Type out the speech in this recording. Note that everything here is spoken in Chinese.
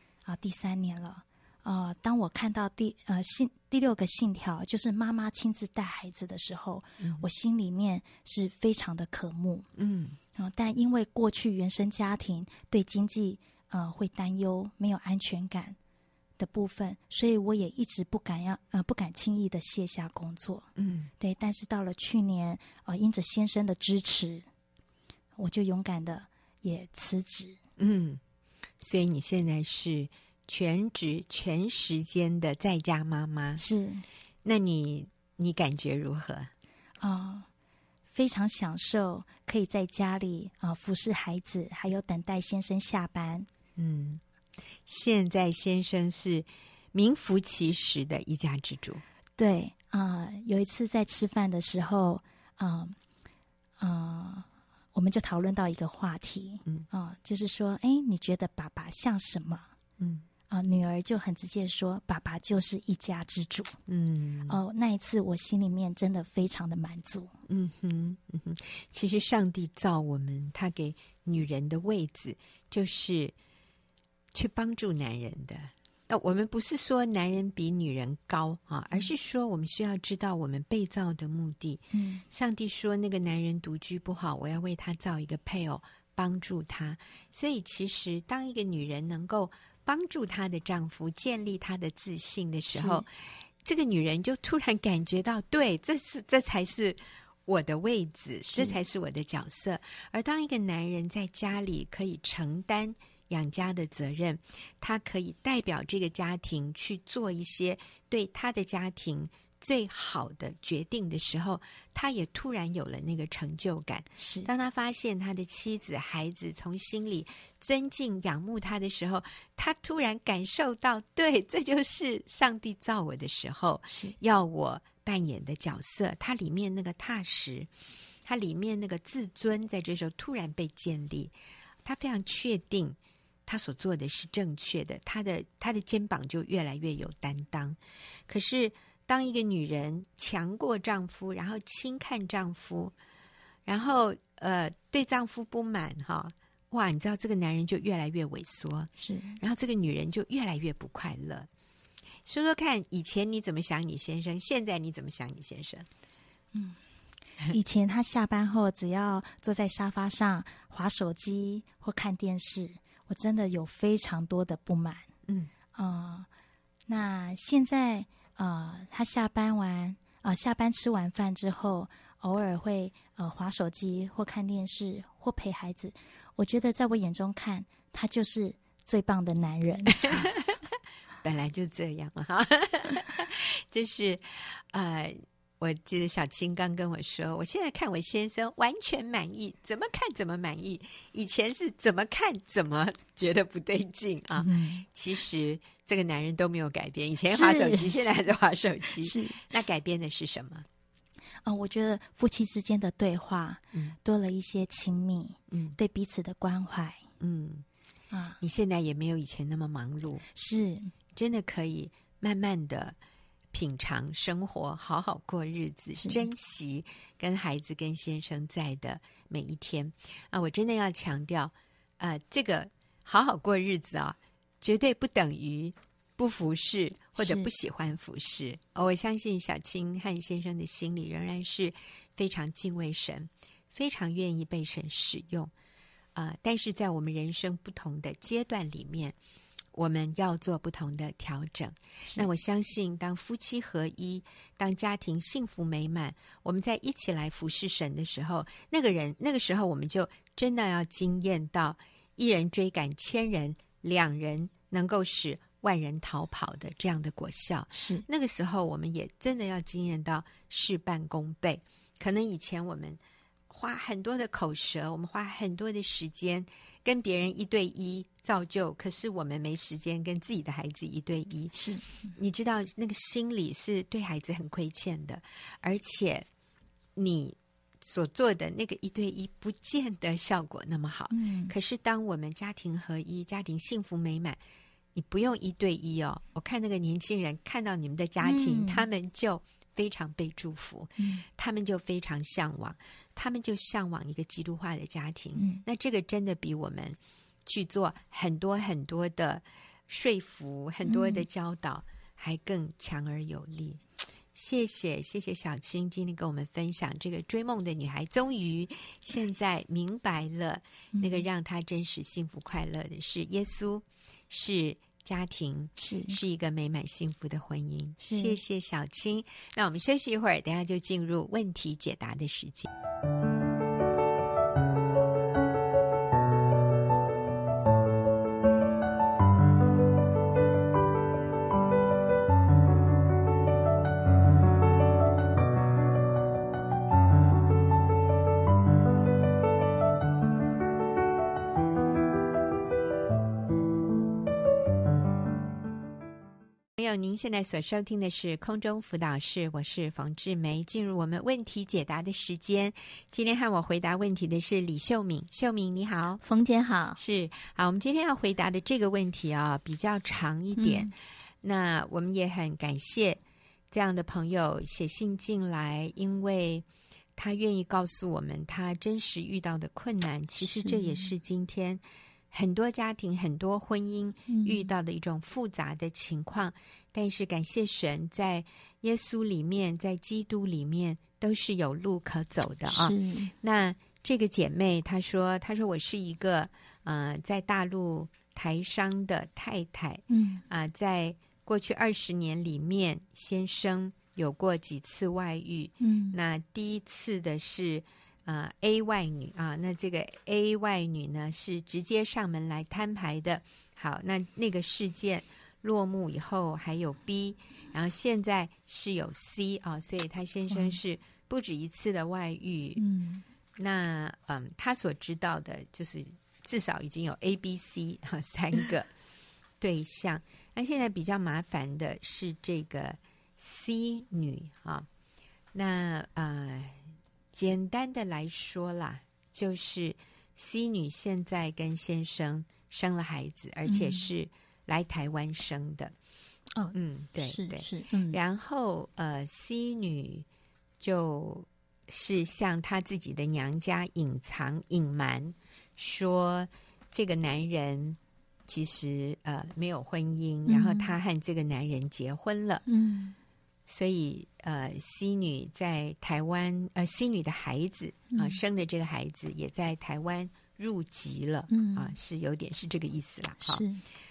啊、第三年了。啊、当我看到第呃信第六个信条，就是妈妈亲自带孩子的时候，我心里面是非常的渴慕。嗯啊、但因为过去原生家庭对经济呃会担忧，没有安全感的部分，所以我也一直不敢要呃不敢轻易的卸下工作。嗯对，但是到了去年，呃，因着先生的支持，我就勇敢的也辞职。嗯，所以你现在是全职全时间的在家妈妈，是那你你感觉如何？啊、非常享受可以在家里啊、呃服侍孩子，还有等待先生下班。嗯，现在先生是名副其实的一家之主。对啊、有一次在吃饭的时候，啊、啊、我们就讨论到一个话题，嗯啊、就是说，哎，你觉得爸爸像什么？嗯啊、女儿就很直接说，爸爸就是一家之主。嗯哦，那一次我心里面真的非常的满足。嗯哼嗯哼，其实上帝造我们，他给女人的位置就是去帮助男人的。那、我们不是说男人比女人高啊，而是说我们需要知道我们被造的目的。嗯上帝说那个男人独居不好，我要为他造一个配偶，帮助他。所以其实当一个女人能够帮助她的丈夫建立她的自信的时候是，这个女人就突然感觉到，对，这是这才是。我的位置，这是才是我的角色。而当一个男人在家里可以承担养家的责任，他可以代表这个家庭去做一些对他的家庭最好的决定的时候，他也突然有了那个成就感。是当他发现他的妻子、孩子从心里尊敬、仰慕他的时候，他突然感受到，对，这就是上帝造我的时候是要我扮演的角色。它里面那个踏实，它里面那个自尊，在这时候突然被建立。他非常确定他所做的是正确的，他的他的肩膀就越来越有担当。可是，当一个女人强过丈夫，然后轻看丈夫，然后呃对丈夫不满哈，哇，你知道这个男人就越来越萎缩，是然后这个女人就越来越不快乐。说说看，以前你怎么想你先生，现在你怎么想你先生？ 以前他下班后只要坐在沙发上划手机或看电视，我真的有非常多的不满。嗯啊、那现在呃，他下班完啊、呃下班吃完饭之后，偶尔会呃划手机或看电视或陪孩子。我觉得在我眼中看，他就是最棒的男人。本来就这样啊哈， 就是，呃，我记得小青刚跟我说，我现在看我先生完全满意，怎么看怎么满意，以前是怎么看怎么觉得不对劲啊。嗯，其实这个男人都没有改变，以前划手 机，现在还 是划手机。是。那改变的是什么？呃，我觉得夫妻之间的对话，嗯多了一些亲密，嗯对彼此的关怀嗯，啊，你现在也没有以前那么忙碌，是真的可以慢慢的品尝生活，好好过日子，是珍惜跟孩子、跟先生在的每一天啊！我真的要强调，呃，这个好好过日子啊，绝对不等于不服侍或者是不喜欢服侍。哦我相信小青和先生的心里仍然是非常敬畏神，非常愿意被神使用。啊、但是在我们人生不同的阶段里面，我们要做不同的调整。是那我相信，当夫妻合一，当家庭幸福美满，我们在一起来服侍神的时候，那个人那个时候，我们就真的要惊艳到一人追赶千人，两人能够使万人逃跑的这样的果效。是那个时候，我们也真的要经验到事半功倍。可能以前我们花很多的口舌，我们花很多的时间跟别人一对一造就，可是我们没时间跟自己的孩子一对一。是你知道那个心理是对孩子很亏欠的，而且你所做的那个一对一，不见得效果那么好。嗯可是当我们家庭合一、家庭幸福美满，你不用一对一哦。我看那个年轻人看到你们的家庭，嗯他们就非常被祝福，嗯他们就非常向往，他们就向往一个基督化的家庭。嗯那这个真的比我们去做很多很多的说服、很多的教导、还更强而有力。谢谢，谢谢小青今天跟我们分享这个追梦的女孩，终于现在明白了，那个让她真实幸福快乐的是耶稣，是家庭，是是一个美满幸福的婚姻。是谢谢小青，那我们休息一会儿，等一下就进入问题解答的时间。朋友，您现在所收听的是空中辅导室，我是冯志梅。进入我们问题解答的时间，今天和我回答问题的是李秀敏。秀敏，你好，冯姐好，是啊。我们今天要回答的这个问题啊、比较长一嗯点。那我们也很感谢这样的朋友写信进来，因为他愿意告诉我们他真实遇到的困难。其实这也是今天很多家庭、很多婚姻嗯遇到的一种复杂的情况，但是感谢神，在耶稣里面，在基督里面都是有路可走的啊。是那这个姐妹她说：“她说我是一个呃，在大陆台商的太太嗯啊、在过去二十年里面，先生有过几次外遇，嗯那第一次的是呃 A 外女啊，那这个 A 外女呢是直接上门来摊牌的。好，那那个事件落幕以后还有 B，然后现在是有 C 啊，所以她先生哇是不止一次的外遇。嗯那嗯，她所知道的就是至少已经有 A、B、C 啊三 个对象。那现在比较麻烦的是这个 C 女啊，那呃，简单的来说啦，就是 C 女现在跟先生生了孩子，而且嗯是来台湾生的。哦嗯，对是对，是嗯然后呃，C 女就是呃向她自己的娘家隐藏、隐瞒，说这个男人其实呃没有婚姻，然后嗯她和这个男人结婚了，嗯所以呃，C 女在台湾呃，C 女的孩子啊、嗯生的这个孩子也在台湾入籍了。嗯啊，是有点是这个意思啦。哈是